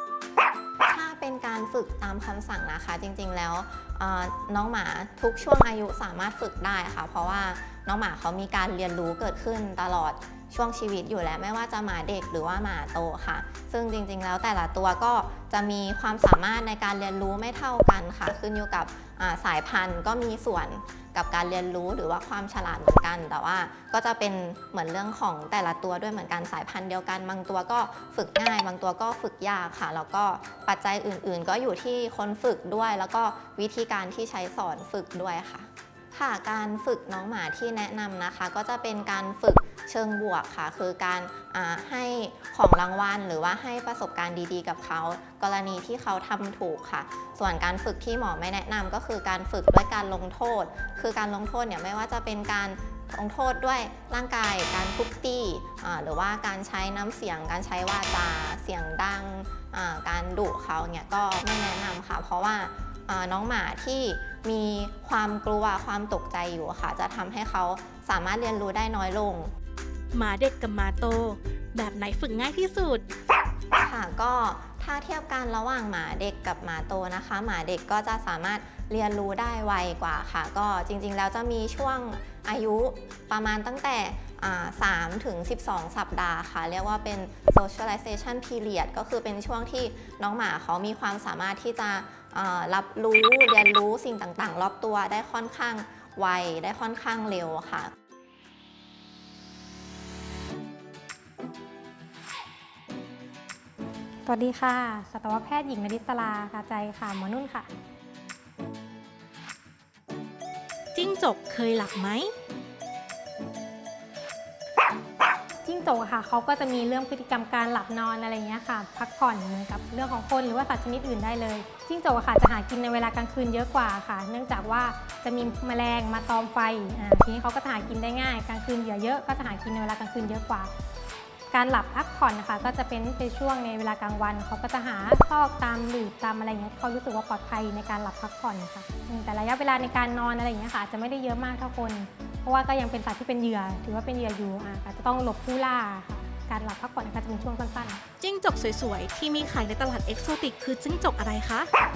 ถ้าเป็นการฝึกตามคำสั่งนะคะ จริงๆแล้วน้องหมาทุกช่วงอายุสามารถฝึกได้ค่ะ เพราะว่าน้องหมาเขามีการเรียนรู้เกิดขึ้นตลอดช่วงชีวิตอยู่แล้วไม่ว่าจะหมาเด็กหรือว่าหมาโตค่ะ ซึ่งจริงๆแล้วแต่ละตัวก็จะมีความสามารถในการเรียนรู้ไม่เท่ากันค่ะ ขึ้นอยู่กับสายพันธุ์ก็มีส่วน กับการเรียนรู้หรือว่าความฉลาดเหมือนกัน แต่ว่าก็จะเป็นเหมือนเรื่องของแต่ละตัวด้วยเหมือนกันสายพันธุ์เดียวกัน บางตัวก็ฝึกง่าย บางตัวก็ฝึกยากค่ะ แล้วก็ปัจจัยอื่น ๆ ก็อยู่ที่คนฝึกด้วย แล้วก็วิธีการที่ใช้สอนฝึกด้วยค่ะ ค่ะการฝึกน้องหมาที่แนะนำนะคะ ก็จะเป็นการฝึกเชิงบวกค่ะ คือการให้ของรางวัลหรือว่าให้ประสบการณ์ดีๆ กับเขา กรณีที่เขาทำถูกค่ะ ส่วนการฝึกที่หมอไม่แนะนำก็คือการฝึกด้วยการลงโทษ คือการลงโทษเนี่ยไม่ว่าจะเป็นการลงโทษด้วยร่างกาย การทุบตีหรือว่าการใช้น้ำเสียง การใช้วาจาเสียงดังการดุเขาเนี่ยก็ไม่แนะนำค่ะ เพราะว่า น้องหมาที่มีความกลัวความตกใจอยู่อะค่ะ จะทำให้เขาสามารถเรียนรู้ได้น้อยลง หมาเด็กกับหมาโต แบบไหนฝึกง่ายที่สุด ค่ะก็ถ้าเทียบกันระหว่างหมาเด็กกับหมาโตนะคะ หมาเด็กก็จะสามารถเรียนรู้ได้ไวกว่าค่ะ ก็จริงๆ แล้วจะมีช่วงอายุประมาณตั้งแต่อ่า 3ถึง12 สัปดาห์ค่ะ เรียกว่าเป็น socialization period ก็คือเป็นช่วงที่น้องหมาเขามีความสามารถที่จะอ่ารับรู้เรียนรู้สิ่งต่างๆ รอบตัวได้ค่อนข้างไว ได้ค่อนข้างเร็วค่ะสวัสดีค่ะ สัตวแพทย์หญิงนริศราค่ะใจค่ะ หมอนุ่นค่ะ จิ้งจกเคยหลับไหม งจกค่ะเขาก็จะมีเรื่องพฤติกรรมการหลับนอนอะไรเงี้ยค่ะ พักผ่อนเหมือนกับเรื่องของคนหรือว่าสัตว์ชนิดอื่นได้เลยจิ้งจกค่ะจะหากินในเวลากลางคืนเยอะกว่าค่ะ เนื่องจากว่าจะมีแมลงมาตอมไฟอ่าทีนี้เขาก็จะหากินได้ง่ายกลางคืนเหยื่อเยอะก็จะหากินในเวลากลางคืนเยอะกว่า การหลับพักผ่อนนะคะก็จะเป็นในช่วงในเวลากลางวันเขาก็จะหาซอกตามหลืบตามอะไรเงี้ยเขารู้สึกว่าปลอดภัยในการหลับพักผ่อนค่ะแต่ระยะเวลาในการนอนอะไรเงี้ยค่ะอาจจะไม่ได้เยอะมากเท่าคน เพราะว่าก็ยังเป็นสัตว์ที่เป็นเหยื่อ ถือว่าเป็นเหยื่ออยู่อะอาจจะต้องหลบผู้ล่าค่ะการหลับพักผ่อนนะคะจะเป็นช่วงสั้นๆ จิ้งจกสวยๆ ที่มีขายในตลาดเอ็กโซติกคือจิ้งจกอะไรคะ